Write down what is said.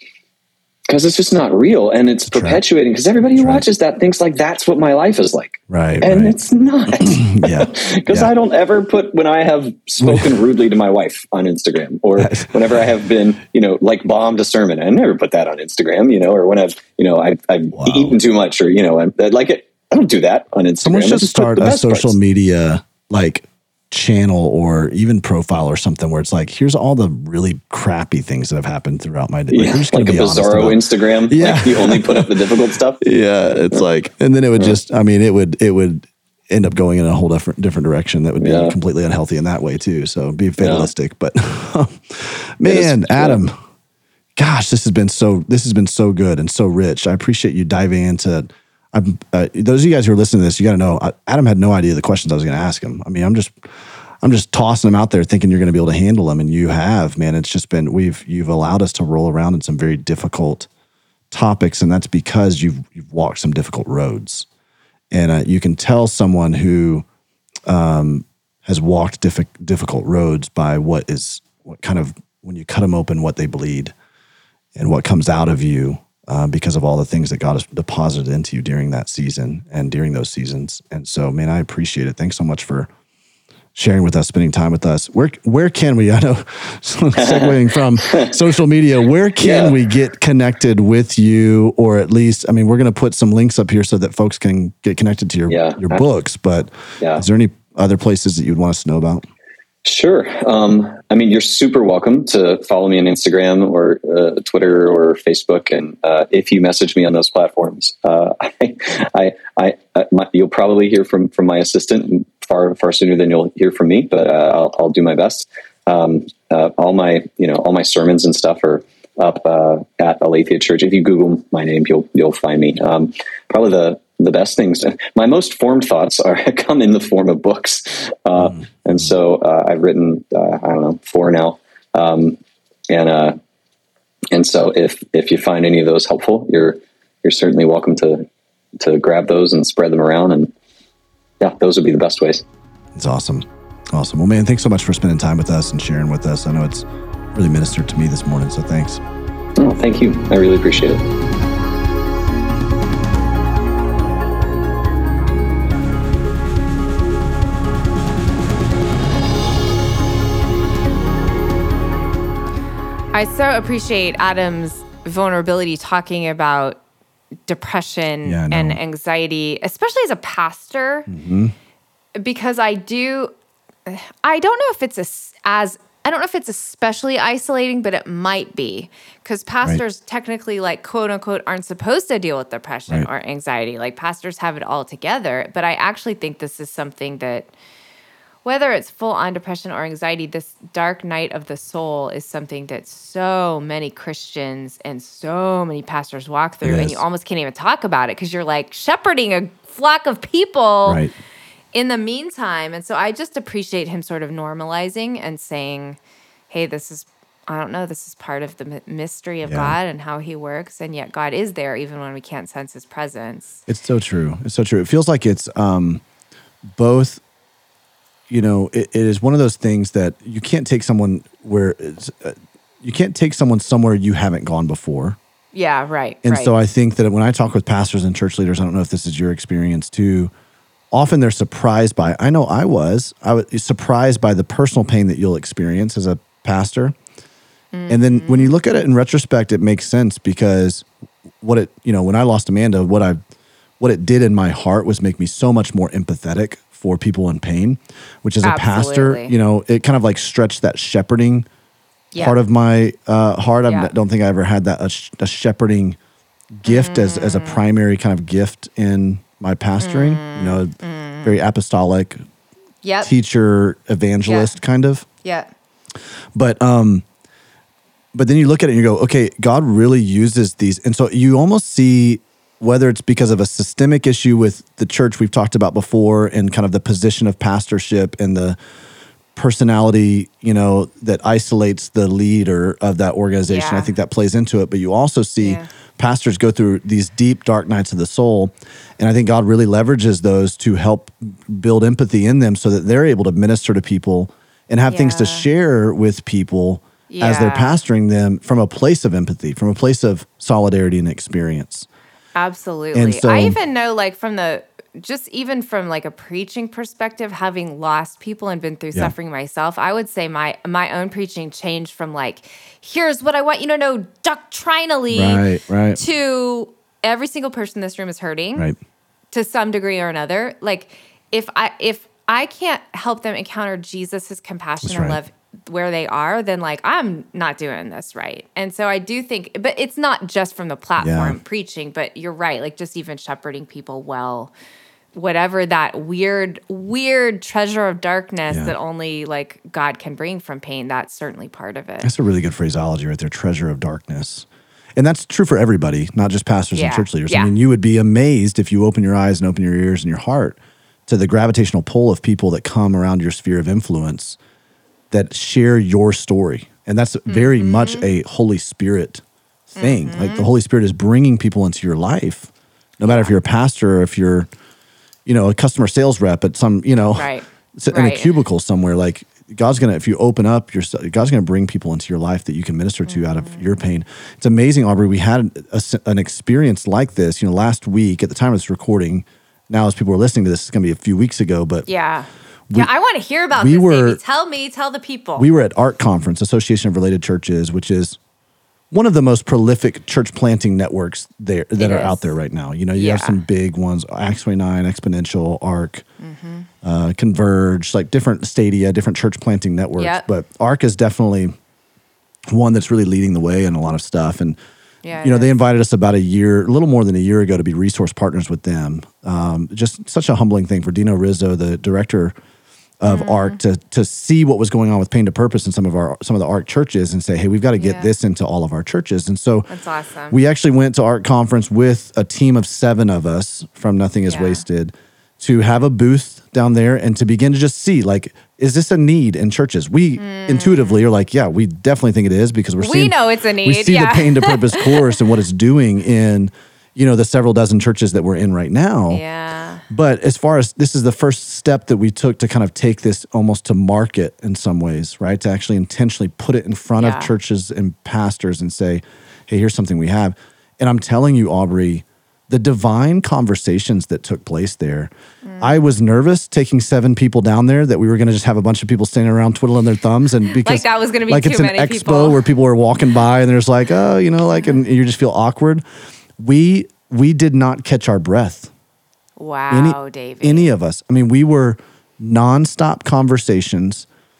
Because it's just not real, and it's perpetuating. Because everybody who watches that thinks like that's what my life is like, Right. and right. it's not. yeah. Because Yeah. I don't ever put when I have spoken rudely to my wife on Instagram, or whenever I have been, you know, like bombed a sermon. I never put that on Instagram, you know, or when I've, you know, I've, I've eaten too much, or you know, I'm like it. I don't do that on Instagram. Someone should just start a social parts. media like channel or even profile or something where it's like, here's all the really crappy things that have happened throughout my day. Yeah, we're just gonna like a bizarro Instagram. Yeah. Like you only put up the difficult stuff. Yeah, it's like, and then it would just, I mean, it would, it would end up going in a whole different, different direction that would be Yeah. completely unhealthy in that way too. So be fatalistic, but man, Adam, gosh, this has been so, this has been so good and so rich. I appreciate you diving into, I'm, uh, those of you guys who are listening to this, you got to know, Adam had no idea the questions I was going to ask him. I mean, I'm just, I'm just tossing them out there thinking you're going to be able to handle them. And you have, man, it's just been, we've, you've allowed us to roll around in some very difficult topics. And that's because you've, you've walked some difficult roads. And uh, you can tell someone who um, has walked diffi- difficult roads by what is, what kind of, when you cut them open, what they bleed and what comes out of you uh, because of all the things that God has deposited into you during that season and during those seasons. And so, man, I appreciate it. Thanks so much for sharing with us, spending time with us. Where where can we? I know segueing from social media. Where can Yeah. we get connected with you, or at least, I mean, we're going to put some links up here so that folks can get connected to your Yeah. your books. But Yeah. is there any other places that you'd want us to know about? Sure. Um, I mean, you're super welcome to follow me on Instagram or uh, Twitter or Facebook, and uh, if you message me on those platforms, uh, I, I, I, I my, you'll probably hear from from my assistant far far sooner than you'll hear from me. But uh, I'll, I'll do my best. Um, uh, all my you know all my sermons and stuff are up uh, at Aletheia Church. If you Google my name, you'll you'll find me. Um, probably the the best things. My most formed thoughts are come in the form of books, uh, and so uh, I've written uh, I don't know four now, um, and uh, and so if if you find any of those helpful, you're you're certainly welcome to to grab those and spread them around, and yeah, those would be the best ways. It's awesome. Awesome. Well, man, thanks so much for spending time with us and sharing with us. I know it's really ministered to me this morning. So thanks. Oh, thank you. I really appreciate it. I so appreciate Adam's vulnerability talking about depression Yeah, and anxiety, especially as a pastor, Mm-hmm. because I do, I don't know if it's as, as I don't know if it's especially isolating, but it might be because pastors technically, like quote unquote, aren't supposed to deal with depression Right. or anxiety. Like pastors have it all together. But I actually think this is something that, whether it's full on depression or anxiety, this dark night of the soul is something that so many Christians and so many pastors walk through. And you almost can't even talk about it because you're like shepherding a flock of people Right. in the meantime. And so I just appreciate him sort of normalizing and saying, hey, this is, I don't know, this is part of the mystery of Yeah. God and how he works. And yet God is there even when we can't sense his presence. It's so true. It's so true. It feels like it's um, both. You know, it, it is one of those things that you can't take someone where it's, uh, you can't take someone somewhere you haven't gone before. Yeah, right. And right. so I think that when I talk with pastors and church leaders, I don't know if this is your experience too. Often they're surprised by. I know I was. I was surprised by the personal pain that you'll experience as a pastor. And then when you look at it in retrospect, it makes sense because what it you know when I lost Amanda, what I what it did in my heart was make me so much more empathetic for people in pain, which as a pastor, you know, it kind of like stretched that shepherding Yeah. part of my uh, heart. I don't think I ever had that a, a shepherding gift as as a Mm. primary kind of gift in my pastoring. You know, Mm. very apostolic yep. teacher evangelist kind of. yeah. But um, but then you look at it and you go, okay, God really uses these, and so you almost see whether it's because of a systemic issue with the church we've talked about before, and kind of the position of pastorship and the personality, you know, that isolates the leader of that organization. Yeah. I think that plays into it. But you also see Yeah. pastors go through these deep, dark nights of the soul. And I think God really leverages those to help build empathy in them so that they're able to minister to people and have things to share with people as they're pastoring them from a place of empathy, from a place of solidarity and experience. Absolutely. so- I even know, like, from the just even from like a preaching perspective, having lost people and been through Yeah. suffering myself, I would say my my own preaching changed from like, here's what I want you to know doctrinally Right, right. to every single person in this room is hurting Right. to some degree or another. Like if I if I can't help them encounter Jesus, compassion That's and right. love where they are, then like I'm not doing this right. And so I do think but it's not just from the platform Yeah. preaching, but you're right, like just even shepherding people well. Whatever that weird, weird treasure of darkness Yeah. that only like God can bring from pain, that's certainly part of it. That's a really good phraseology right there treasure of darkness. And that's true for everybody, not just pastors and church leaders. I mean, you would be amazed if you open your eyes and open your ears and your heart to the gravitational pull of people that come around your sphere of influence that share your story. And that's very Mm-hmm. much a Holy Spirit thing. Like the Holy Spirit is bringing people into your life, no matter if you're a pastor or if you're, you know, a customer sales rep at some, you know, Right. in a cubicle somewhere. Like God's gonna, if you open up your, God's gonna bring people into your life that you can minister to out Mm-hmm. of your pain. It's amazing, Aubrey. We had a, an experience like this. You know, last week at the time of this recording. Now, as people are listening to this, it's gonna be a few weeks ago, but Yeah. Yeah, I want to hear about we this. were-. Tell me, tell the people. we were at ARC Conference, Association of Related Churches, which is one of the most prolific church planting networks there that It are is. out there right now. You know, you have some big ones: Acts twenty nine, Exponential, ARC, Mm-hmm. uh, Converge, like different stadia, different church planting networks. Yep. But ARC is definitely one that's really leading the way in a lot of stuff. And Yeah, you know, it they invited us about a year, a little more than a year ago, to be resource partners with them. Um, just such a humbling thing for Dino Rizzo, the director of Mm-hmm. ARC, to to see what was going on with Pain to Purpose in some of our some of the ARC churches, and say, hey, we've got to get Yeah. this into all of our churches. And so That's awesome. we actually went to ARC conference with a team of seven of us from Nothing Is Yeah. Wasted to have a booth down there and to begin to just see like is this a need in churches we intuitively are like yeah we definitely think it is because we're. We seeing know it's a need we see yeah. the pain to purpose course and what it's doing in you know the several dozen churches that we're in right now yeah. But as far as this is the first step that we took to kind of take this almost to market in some ways, right? To actually intentionally put it in front Yeah. of churches and pastors and say, hey, here's something we have. And I'm telling you, Aubrey, the divine conversations that took place there. Mm. I was nervous taking seven people down there that we were going to just have a bunch of people standing around twiddling their thumbs and because that was gonna be like it's an expo people. where people are walking by and there's like oh you know like and you just feel awkward. We we did not catch our breath Wow, David. any of us. I mean, we were nonstop conversations